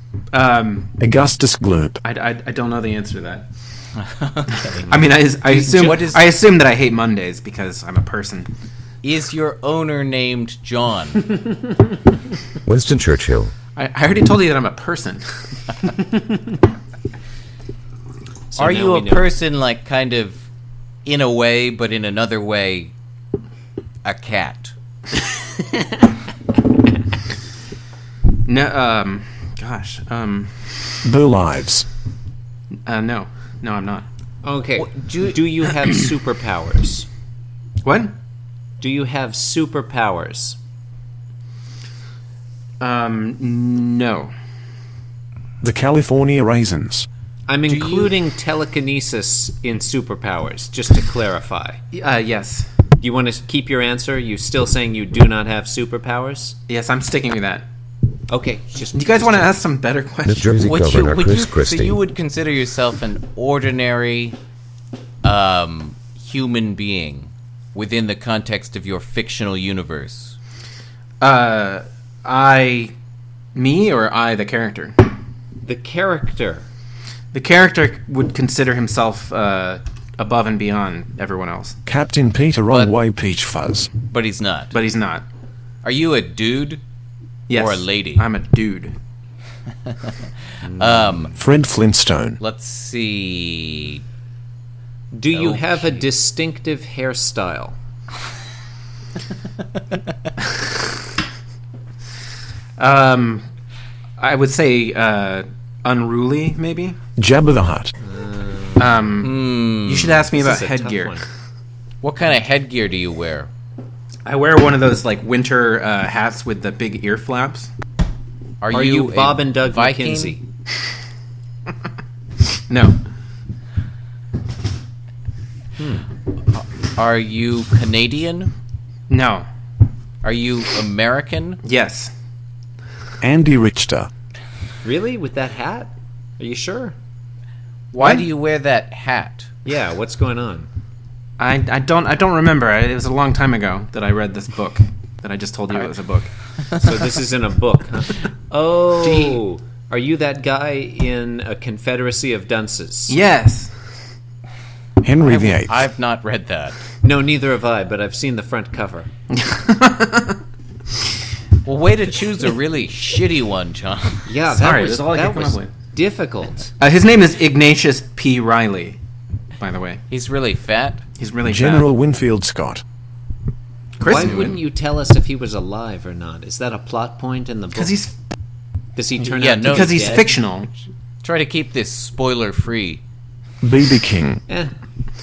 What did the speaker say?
Um, Augustus Gloop. I, I, I don't know the answer to that. I mean, I, I assume what is- I assume that I hate Mondays because I'm a person. Is your owner named John? Winston Churchill. I, I already told you that I'm a person. So Are now you we a know. person like kind of in a way, but in another way, a cat? No. Um. Gosh. Um. Burl Ives. Uh, no. No, I'm not. Okay. What- Do, do- do you have superpowers? What? Do you have superpowers? Um. No. The California Raisins. I'm you- including telekinesis in superpowers, just to clarify. Uh. Yes. You want to keep your answer? You still saying you do not have superpowers? Yes. I'm sticking with that. Okay, just Do you guys want to ask some better questions? New Jersey Would you, Governor would Chris you, Christie. So you would consider yourself an ordinary um, human being within the context of your fictional universe? Uh, I, me, or I, the character. the character. The character would consider himself uh, above and beyond everyone else, Captain Peter Runway Peach Fuzz. But he's not. but he's not. Are you a dude? Yes, Or a lady. I'm a dude. Fred Flintstone. Let's see. Do you have a distinctive hairstyle? Um, I would say uh, unruly, maybe. Jabba the Hutt. Um, you should ask me about Mm. This is a tough headgear. one. What kind of headgear do you wear? I wear one of those like winter uh, hats with the big ear flaps. Are you, a Bob and Doug Viking? McKenzie? No, Are you Canadian? No. Are you American? Yes. Andy Richter. Really? With that hat? Are you sure? Why do you wear that hat? Yeah, what's going on? I, I don't I don't remember. I- It was a long time ago that I read this book that I just told you it was a book. So this is in a book, huh? Oh. Are you that guy in a confederacy of dunces? Yes. Henry VIII. I've not read that. No, neither have I, but I've seen the front cover. Well, way to choose a really shitty one, John. Yeah, that Sorry, was, that's all I that could come was up with. difficult. Uh, his name is Ignatius P. Riley. By the way, He's really fat. he's really General Winfield Scott. Fat. Chris Why wouldn't you tell us if he was alive or not? Is that a plot point in the book? Because he's Does he turn Yeah, out no, to be because he's dead? fictional. Try to keep this spoiler free. B.B. King. Eh,